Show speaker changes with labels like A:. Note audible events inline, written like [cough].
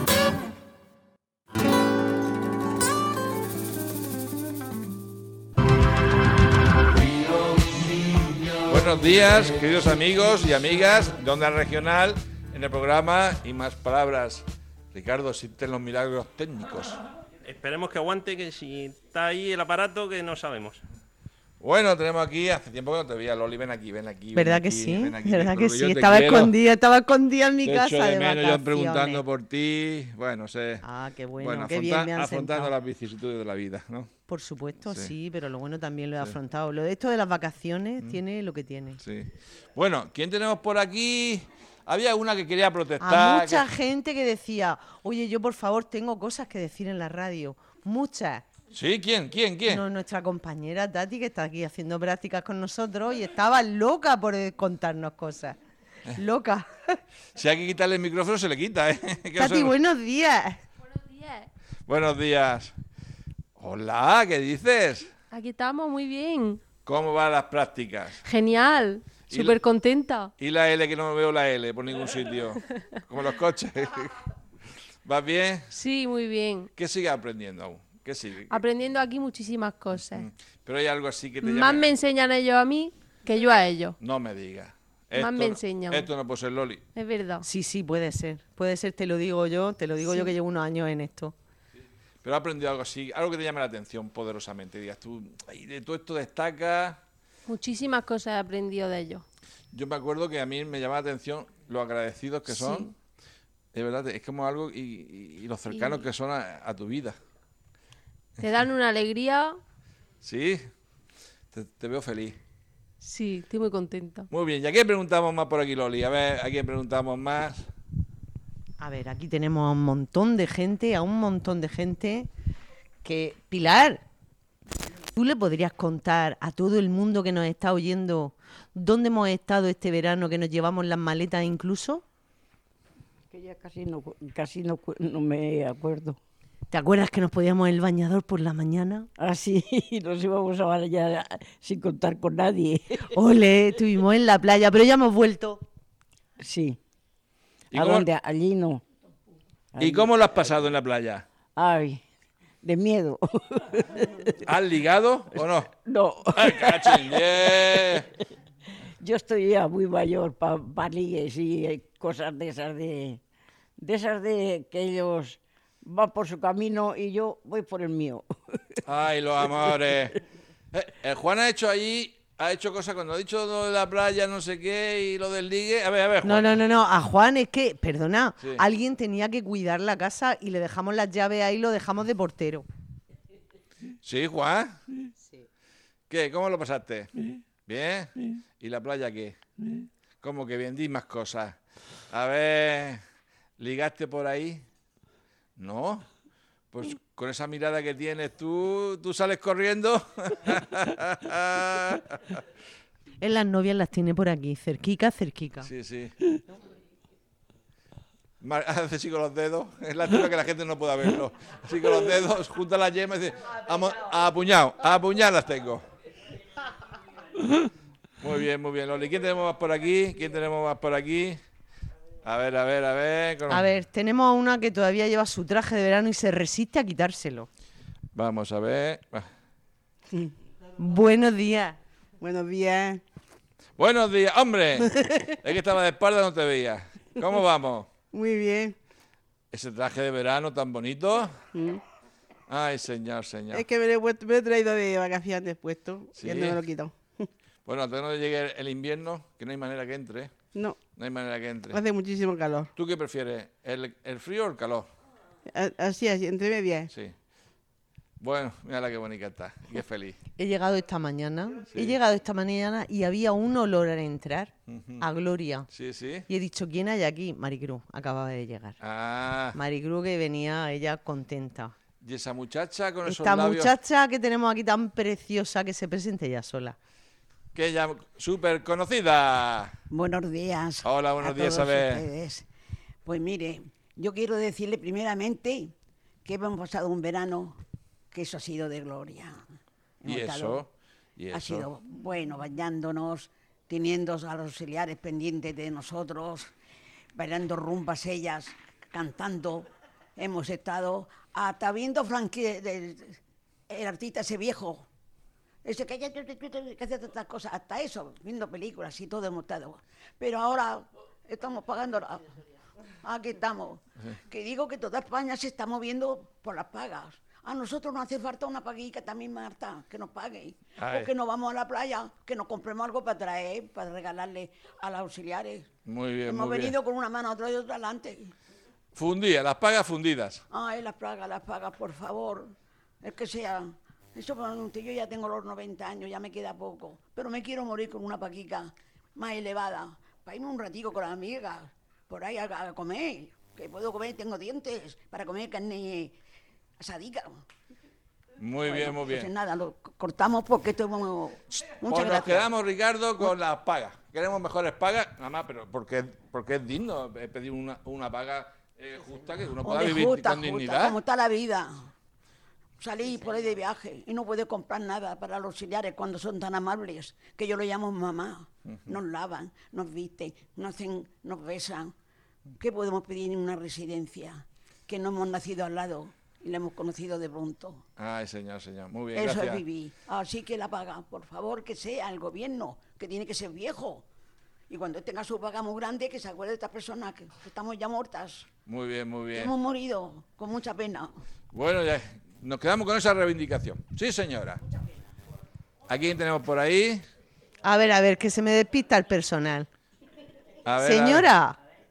A: Buenos días, queridos amigos y amigas de Onda Regional, en el programa y más palabras. Ricardo, existen los milagros técnicos.
B: Esperemos que aguante, que si está ahí el aparato, que no sabemos.
A: Bueno, tenemos aquí, hace tiempo que no te veía, Loli, ven aquí, ven aquí.
C: ¿Verdad
A: ven
C: que
A: aquí,
C: sí?
A: ven aquí,
C: ¿Verdad
A: creo
C: que
A: yo
C: sí?
A: te
C: Estaba
A: quiero.
C: escondida, estaba escondida en mi
A: Te echo
C: casa
A: de
C: de,
A: menos, yo
C: vacaciones.
A: preguntando por ti, bueno, sé.
C: Ah, qué bueno, qué bien me han
A: afrontando
C: sentado.
A: las vicisitudes de la vida, ¿no?
C: Por supuesto,
A: Sí.
C: sí. pero lo bueno también lo he afrontado. Lo de esto de las vacaciones
A: Mm.
C: tiene lo que tiene.
A: Sí. Bueno, ¿quién tenemos por aquí? Había una que quería protestar.
C: A Ah, mucha
A: que-
C: gente que decía, oye, yo por favor tengo cosas que decir en la radio. Muchas.
A: Sí, ¿quién? ¿Quién? ¿Quién?
C: No, nuestra compañera Tati, que está aquí haciendo prácticas con nosotros y estaba loca por eh, contarnos cosas. Loca.
A: Si Eh. hay que quitarle el micrófono, se le quita, ¿eh? [laughs] Que no
C: Tati,
A: se-
C: buenos días.
D: Buenos días.
A: Buenos días. Hola, ¿qué dices?
D: Aquí estamos muy bien.
A: ¿Cómo van las prácticas?
D: Genial.
A: Y
D: Súper
A: la-
D: contenta.
A: Y la L, que no veo la L por ningún sitio. Como los coches. [laughs] ¿Vas bien?
D: Sí, muy bien.
A: ¿Qué sigue aprendiendo aún? ¿Qué sigue?
D: Aprendiendo aquí muchísimas cosas.
A: Pero hay algo así que te
D: Más
A: llame-
D: me enseñan ellos a mí que yo a ellos.
A: No me digas.
D: Más
A: Esto
D: me
A: no-
D: enseñan.
A: Esto no puede ser Loli.
D: Es verdad.
C: Sí, sí, puede ser. Puede ser, te lo digo yo, te lo digo yo que llevo unos años en esto.
A: Pero ha aprendido algo así, algo que te llame la atención poderosamente. Digas tú, "Ay, de todo esto destaca.
D: Muchísimas cosas he aprendido de ellos.
A: Yo me acuerdo que a mí me llama la atención lo agradecidos que son. De verdad, es como algo y, y- y los cercanos
D: Y-
A: que son a, a tu vida.
D: Te dan una alegría.
A: Sí, te, te veo feliz.
D: Sí, estoy muy contenta.
A: Muy bien, ¿y a quién preguntamos más por aquí, Loli? A ver, ¿a quién preguntamos más?
C: A ver, aquí tenemos a un montón de gente, a un montón de gente que... Pilar, ¿tú le podrías contar a todo el mundo que nos está oyendo dónde hemos estado este verano, que nos llevamos las maletas incluso?
E: Que ya casi no, casi no, cu- no me acuerdo.
C: ¿Te acuerdas que nos podíamos el bañador por la mañana?
E: [laughs] Así Ah, nos íbamos a bañar ah, sin contar
A: [laughs]
E: con nadie.
C: Ole, estuvimos en la playa, pero ya hemos vuelto.
E: Sí.
A: ¿Y
E: ¿A
A: cómo-
E: dónde? Allí no.
A: ¿Y cómo lo has pasado en la playa?
E: Ay, de miedo. [laughs]
A: ¿Has ligado o no? ¡Eh!
E: no,
A: ¡Ay, cachín, yeah!
E: yo estoy ya muy mayor para ligues y eh, cosas de esas de... De esas de que ellos van por su camino y yo voy por el mío. [laughs]
A: ¡Ay, los amores! Eh, eh, Juan ha hecho ahí, ha hecho cosas cuando ha dicho lo de la playa, no sé qué, y lo del ligue. A ver, a ver,
C: No,
A: Juan.
C: no, no, no. A Juan es que, perdona,
A: Sí.
C: alguien tenía que cuidar la casa y le dejamos las llaves ahí, lo dejamos de portero.
A: ¿Sí, Juan? ¿Qué? ¿Cómo lo pasaste? ¿Bien? ¿Y la playa qué? ¿Cómo que bien? Di más cosas. A ver, ¿ligaste por ahí? ¿No? Pues con esa mirada que tienes tú, tú sales corriendo.
C: Él las novias las tiene por aquí, cerquica, cerquica.
A: sí, sí. Ma- [laughs] Hace así con los dedos. Es la que la gente no pueda verlo. Así con los dedos, junta las yemas y dice, "Amo- a apuñado, a apuñado las tengo. Muy bien, muy bien, Loli. ¿Quién tenemos más por aquí? ¿Quién tenemos más por aquí? A ver, a ver, a ver. con-
C: A ver, tenemos a una que todavía lleva su traje de verano y se resiste a quitárselo.
A: Vamos a ver.
C: Buenos días.
F: Buenos días.
A: Buenos días,
C: [laughs]
A: hombre. Es que estaba de espalda, no te veía. ¿Cómo vamos?
F: Muy bien.
A: Ese traje de verano tan bonito.
C: Mm.
A: Ay, señor, señor.
F: Es que me lo he, puesto- me lo he traído de vacaciones puesto.
A: Sí.
F: Ya no me lo quito.
A: Bueno, hasta que no llegue el invierno, que no hay manera que entre. ¿eh?
F: No,
A: No hay manera que entre.
F: hace muchísimo calor.
A: ¿Tú qué prefieres? ¿El, el frío o el calor?
F: A- Así, así, entre medias.
A: Sí. Bueno, mira la que bonita está. Qué feliz.
C: He llegado esta mañana, he llegado esta mañana y había un olor al entrar a Gloria.
A: Sí, sí.
C: Y he dicho, ¿quién hay aquí? Maricruz, acababa de llegar.
A: Ah,
C: Maricruz que venía ella contenta.
A: y esa muchacha con esos
C: Esta
A: labios.
C: muchacha que tenemos aquí tan preciosa que se presente ya sola.
A: Que ya súper conocida.
G: Buenos días.
A: Hola, buenos días,
G: todos
A: Abel.
G: ustedes. Pues mire, yo quiero decirle primeramente que hemos pasado un verano que eso ha sido de gloria.
A: Y
G: Hemos estado-
A: eso, y
G: ha
A: eso.
G: sido bueno, bañándonos, teniendo a los auxiliares pendientes de nosotros, bailando rumbas ellas, cantando. Hemos estado hasta viendo franqui- el, el artista ese viejo. Ese que, que hace tantas cosas, hasta eso, viendo películas y todo hemos estado. Pero ahora estamos pagando. la- Aquí estamos. Que digo que toda España se está moviendo por las pagas. A nosotros nos hace falta una paguica también, Marta, que nos pague.
A: Ay.
G: O que nos vamos a la playa, que nos compremos algo para traer, para regalarle a los auxiliares.
A: Muy bien,
G: Hemos
A: muy bien.
G: venido con una mano atrás y otra adelante.
A: Fundía, las pagas fundidas.
G: Ay, las pagas, las pagas, por favor. Es que sea. Eso para un tío, yo ya tengo los 90 años, ya me queda poco. Pero me quiero morir con una paquica más elevada. Para irme un ratico con las amigas, por ahí a, a comer. Que puedo comer, tengo dientes para comer carne asadica.
A: Muy
G: Bueno,
A: bien, muy
G: pues
A: bien.
G: nada, lo c- cortamos porque esto es como-
A: Pues
G: Muchas
A: nos
G: gracias.
A: quedamos, Ricardo, con las pagas. Queremos mejores pagas, nada más, pero porque, porque es digno eh, pedir una, una paga eh, justa que uno pueda
G: Hombre,
A: vivir
G: justa,
A: con
G: justa,
A: dignidad.
G: como está la vida. Salí por ahí de viaje y no puede comprar nada para los auxiliares cuando son tan amables, que yo lo llamo mamá. Nos lavan, nos visten, nos, hacen, nos besan. ¿Qué podemos pedir en una residencia? Que no hemos nacido al lado y la hemos conocido de pronto.
A: Ay, señor, señor. Muy bien,
G: Eso
A: gracias.
G: es vivir. Así que la paga, por favor, que sea el gobierno, que tiene que ser viejo. Y cuando tenga su paga muy grande, que se acuerde de estas personas que estamos ya muertas.
A: Muy bien, muy bien.
G: Hemos morido con mucha pena.
A: Bueno, ya nos quedamos con esa reivindicación. Sí, señora. ¿A quién tenemos por ahí?
C: A ver, a ver, que se me despista el personal.
A: A ver, a ver.
C: Señora,